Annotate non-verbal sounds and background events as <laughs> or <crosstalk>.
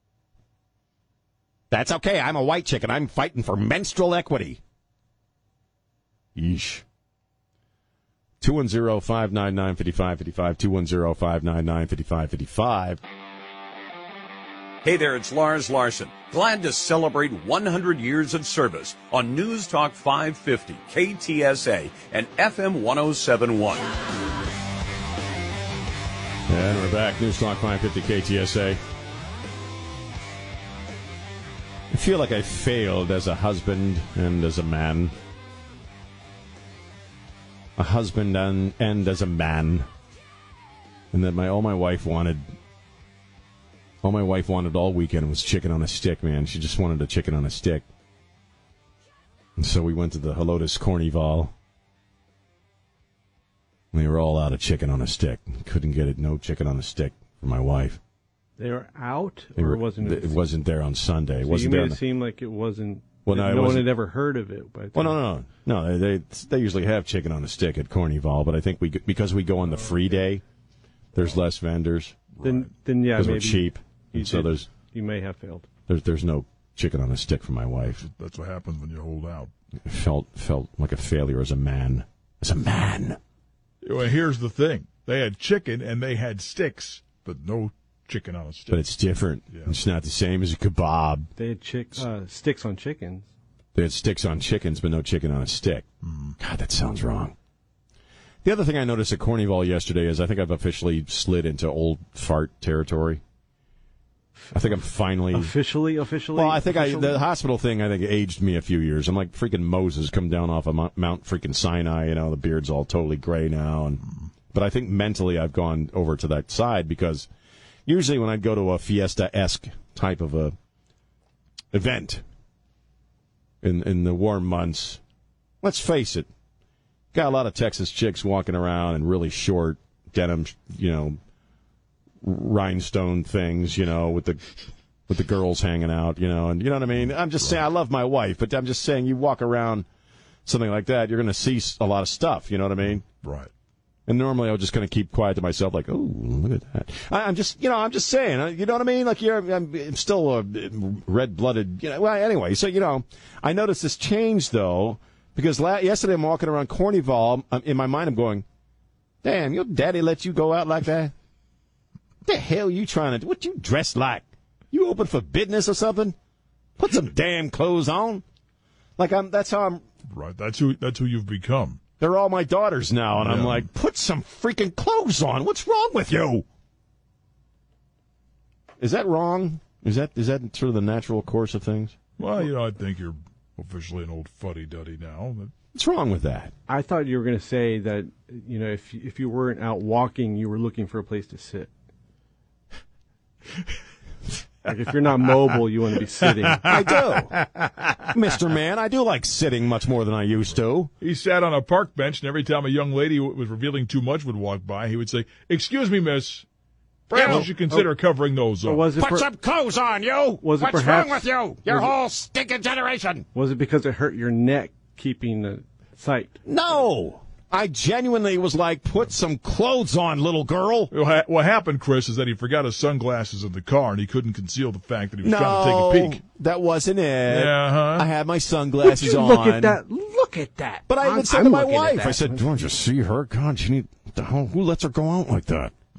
That's okay. I'm a white chicken. I'm fighting for menstrual equity. Yeesh. 210 599 5555. 210 599 5555. Hey there, it's Lars Larson. Glad to celebrate 100 years of service on News Talk 550, KTSA, and FM 1071. And we're back. News Talk 550, KTSA. I feel like I failed as a husband and as a man a husband and, and as a man. And that my all my wife wanted all my wife wanted all weekend was chicken on a stick, man. She just wanted a chicken on a stick. And so we went to the Helotes Carnival. They were all out of chicken on a stick. Couldn't get it. No chicken on a stick for my wife. They were out, They or were, wasn't it? it wasn't there on Sunday. It So wasn't you made it seem like it wasn't. Well, no, no one had ever heard of it. But well, no, uh, no, no, no. They they usually have chicken on a stick at Cornyval, but I think we because we go on the free day, there's less vendors Then, then yeah, because maybe we're cheap, you and so did- there's you may have failed. there's there's no chicken on a stick for my wife. That's what happens when you hold out. Felt felt like a failure as a man. As a man. Well, here's the thing: they had chicken and they had sticks, but no chicken on a stick. But it's different. Yeah. It's not the same as a kebab. They had chick uh, sticks on chickens. They had sticks on chickens, but no chicken on a stick. God, that sounds wrong. The other thing I noticed at Cornyval yesterday is I think I've officially slid into old fart territory. I think I'm finally. Officially, officially. Well, I think I, the hospital thing I think aged me a few years. I'm like freaking Moses come down off of Mount, Mount freaking Sinai. You know, the beard's all totally gray now, and but I think mentally I've gone over to that side because usually when I'd go to a fiesta esque type of a event in in the warm months, let's face it, got a lot of Texas chicks walking around in really short denim, you know, rhinestone things, you know, with the with the girls hanging out, you know, and you know what I mean. I'm just saying, I love my wife, but I'm just saying, you walk around something like that, you're going to see a lot of stuff. You know what I mean? right. And normally I'll just kind of keep quiet to myself, like, oh, look at that. I, I'm just, you know, I'm just saying, uh, you know what I mean? Like, you're, I'm, I'm still a red blooded, you know. Well, anyway, so you know, I noticed this change though because la- yesterday I'm walking around Cornyval. I'm, in my mind, I'm going, damn, your daddy let you go out like that? The hell you trying to? do? What you dressed like? You open for business or something? Put some <laughs> damn clothes on. Like I'm. That's how I'm. Right. That's who. That's who you've become. They're all my daughters now, and I'm like, put some freaking clothes on. What's wrong with you? Is that wrong? Is that is that sort of the natural course of things? Well, you know, I think you're officially an old fuddy duddy now. But What's wrong with that? I thought you were going to say that you know if if you weren't out walking, you were looking for a place to sit. <laughs> like if you're not mobile, you want to be sitting. I do, Mister Man. I do like sitting much more than I used to. he sat on a park bench, and every time a young lady w- was revealing too much would walk by, he would say, "Excuse me, miss. Perhaps Yeah. Oh, you should consider oh. covering those up." was it per- clothes on, you. Was it What's perhaps- wrong with you? Your was it- whole stinking generation. was it because it hurt your neck keeping the sight? No, I genuinely was like, put some clothes on, little girl. What happened, Chris, is that he forgot his sunglasses in the car, and he couldn't conceal the fact that he was No, trying to take a peek. that wasn't it. Yeah, huh? I had my sunglasses on. look at that? Look at that. But I even said to my wife. I said, "Don't you see her? God, she need. the hell, Who lets her go out like that?"